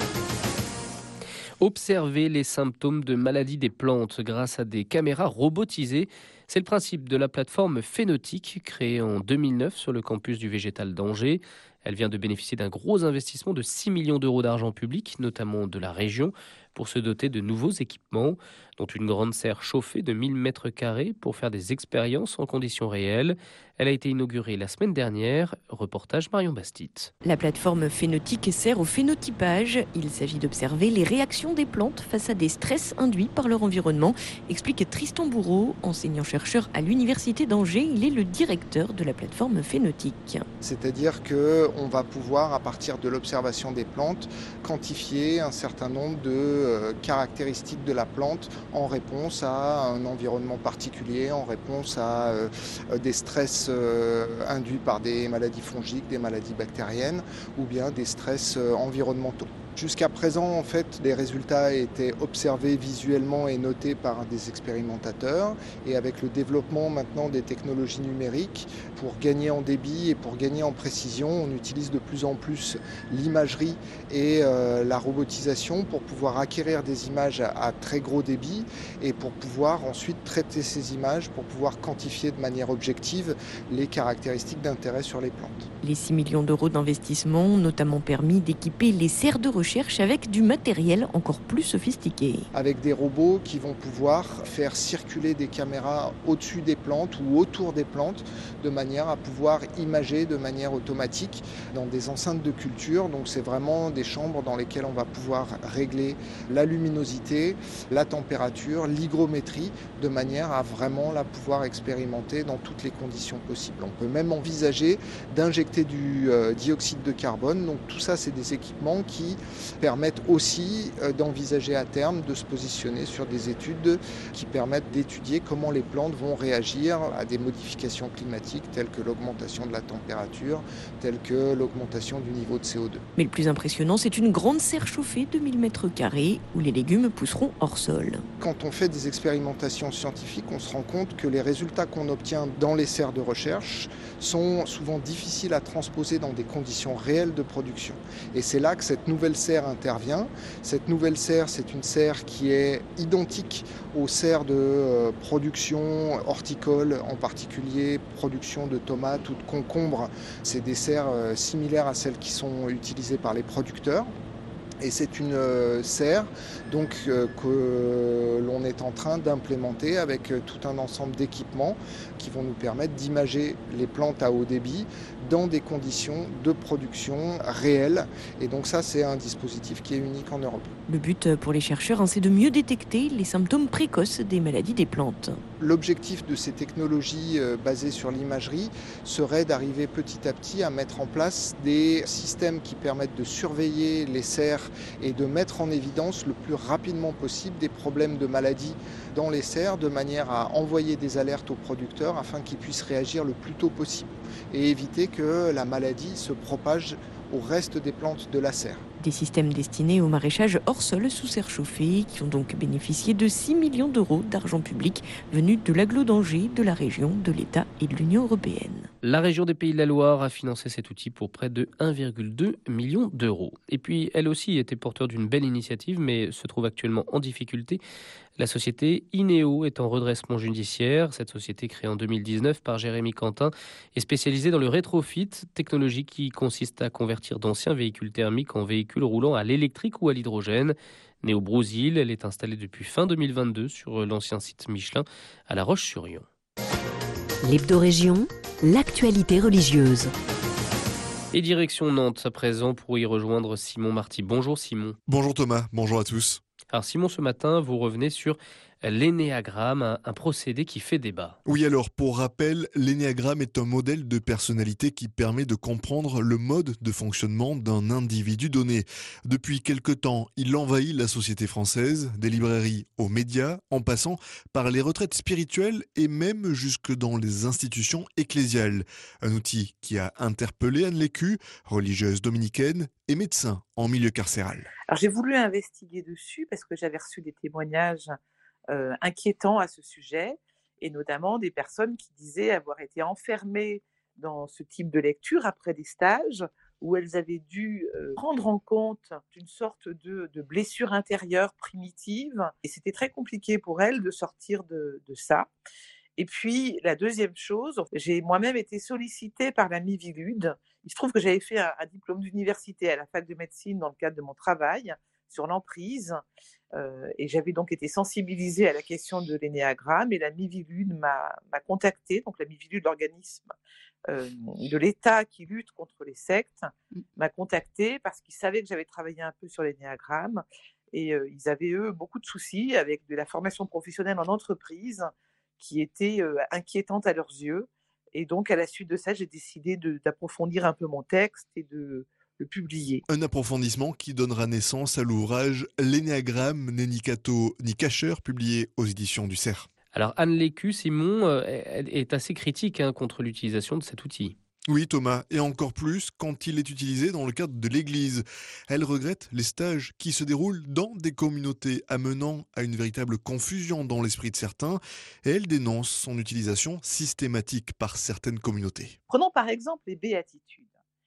Observer les symptômes de maladie des plantes grâce à des caméras robotisées, c'est le principe de la plateforme Phénotique créée en 2009 sur le campus du Végétal d'Angers. Elle vient de bénéficier d'un gros investissement de 6 millions d'euros d'argent public, notamment de la région, pour se doter de nouveaux équipements, dont une grande serre chauffée de 1000 mètres carrés pour faire des expériences en conditions réelles. Elle a été inaugurée la semaine dernière. Reportage Marion Bastit. La plateforme phénotique sert au phénotypage. Il s'agit d'observer les réactions des plantes face à des stress induits par leur environnement, explique Tristan Bourreau, enseignant-chercheur à l'Université d'Angers. Il est le directeur de la plateforme phénotique. C'est-à-dire qu'on va pouvoir, à partir de l'observation des plantes, quantifier un certain nombre de euh, caractéristiques de la plante en réponse à un environnement particulier, en réponse à euh, des stress euh, induits par des maladies fongiques, des maladies bactériennes ou bien des stress environnementaux. Jusqu'à présent, en fait, les résultats étaient observés visuellement et notés par des expérimentateurs. Et avec le développement maintenant des technologies numériques, pour gagner en débit et pour gagner en précision, on utilise de plus en plus l'imagerie et euh, la robotisation pour pouvoir acquérir des images à, très gros débit et pour pouvoir ensuite traiter ces images, pour pouvoir quantifier de manière objective les caractéristiques d'intérêt sur les plantes. Les 6 millions d'euros d'investissement ont notamment permis d'équiper les serres de recherche avec du matériel encore plus sophistiqué. Avec des robots qui vont pouvoir faire circuler des caméras au-dessus des plantes ou autour des plantes de manière à pouvoir imager de manière automatique dans des enceintes de culture. Donc c'est vraiment des chambres dans lesquelles on va pouvoir régler la luminosité, la température, l'hygrométrie de manière à vraiment la pouvoir expérimenter dans toutes les conditions possibles. On peut même envisager d'injecter du euh, dioxyde de carbone. Donc tout ça c'est des équipements qui permettent aussi euh, d'envisager à terme de se positionner sur des études qui permettent d'étudier comment les plantes vont réagir à des modifications climatiques telles que l'augmentation de la température, telles que l'augmentation du niveau de CO2. Mais le plus impressionnant, c'est une grande serre chauffée de 1000 mètres carrés où les légumes pousseront hors sol. Quand on fait des expérimentations scientifiques, on se rend compte que les résultats qu'on obtient dans les serres de recherche sont souvent difficiles à transposer dans des conditions réelles de production. Et c'est là que cette nouvelle intervient. Cette nouvelle serre, c'est une serre qui est identique aux serres de euh, production horticole, en particulier production de tomates ou de concombres. C'est des serres euh, similaires à celles qui sont utilisées par les producteurs. Et c'est une euh, serre donc, que l'on est en train d'implémenter avec tout un ensemble d'équipements qui vont nous permettre d'imager les plantes à haut débit dans des conditions de production réelles. Et donc ça, c'est un dispositif qui est unique en Europe. Le but pour les chercheurs, hein, c'est de mieux détecter les symptômes précoces des maladies des plantes. L'objectif de ces technologies euh, basées sur l'imagerie serait d'arriver petit à petit à mettre en place des systèmes qui permettent de surveiller les serres et de mettre en évidence le plus rapidement possible des problèmes de maladies dans les serres de manière à envoyer des alertes aux producteurs afin qu'ils puissent réagir le plus tôt possible et éviter que la maladie se propage au reste des plantes de la serre. Des systèmes destinés au maraîchage hors sol sous serre chauffée qui ont donc bénéficié de 6 millions d'euros d'argent public venus de l'agglo d'Angers, de la région, de l'État et de l'Union européenne. La région des Pays de la Loire a financé cet outil pour près de 1,2 million d'euros. Et puis, elle aussi était porteur d'une belle initiative, mais se trouve actuellement en difficulté. La société Ineo est en redressement judiciaire. Cette société créée en 2019 par Jérémy Quentin est spécialisée dans le rétrofit, technologie qui consiste à convertir d'anciens véhicules thermiques en véhicules roulant à l'électrique ou à l'hydrogène. Née au Brésil, elle est installée depuis fin 2022 sur l'ancien site Michelin à La Roche-sur-Yon. L'hebdo-région, l'actualité religieuse. Et direction Nantes à présent pour y rejoindre Simon Marty. Bonjour Simon. Bonjour Thomas, bonjour à tous. Alors Simon, ce matin, vous revenez sur l'énéagramme, un, procédé qui fait débat. Oui, alors pour rappel, l'énéagramme est un modèle de personnalité qui permet de comprendre le mode de fonctionnement d'un individu donné. Depuis quelque temps, il envahit la société française, des librairies aux médias, en passant par les retraites spirituelles et même jusque dans les institutions ecclésiales. Un outil qui a interpellé Anne Lécu, religieuse dominicaine et médecin en milieu carcéral. Alors j'ai voulu investiguer dessus parce que j'avais reçu des témoignages euh, inquiétants à ce sujet, et notamment des personnes qui disaient avoir été enfermées dans ce type de lecture après des stages où elles avaient dû euh, prendre en compte une sorte de, blessure intérieure primitive, et c'était très compliqué pour elles de sortir de, ça. Et puis, la deuxième chose, j'ai moi-même été sollicitée par la Mivilude. Il se trouve que j'avais fait un diplôme d'université à la fac de médecine dans le cadre de mon travail sur l'emprise. Euh, et j'avais donc été sensibilisée à la question de l'énéagramme et la Mivilude m'a contactée, donc la Mivilude, l'organisme euh, de l'État qui lutte contre les sectes, mmh. m'a contactée parce qu'ils savaient que j'avais travaillé un peu sur l'énéagramme et euh, ils avaient eux beaucoup de soucis avec de la formation professionnelle en entreprise qui était inquiétante à leurs yeux. Et donc à la suite de ça, j'ai décidé d'approfondir un peu mon texte et de publié. Un approfondissement qui donnera naissance à l'ouvrage L'énéagramme n'est ni cateau ni cacheur, publié aux éditions du CERF. Alors Anne Lécu, Simon, euh, est assez critique hein, contre l'utilisation de cet outil. Oui Thomas, et encore plus quand il est utilisé dans le cadre de l'Église. Elle regrette les stages qui se déroulent dans des communautés amenant à une véritable confusion dans l'esprit de certains, et elle dénonce son utilisation systématique par certaines communautés. Prenons par exemple les béatitudes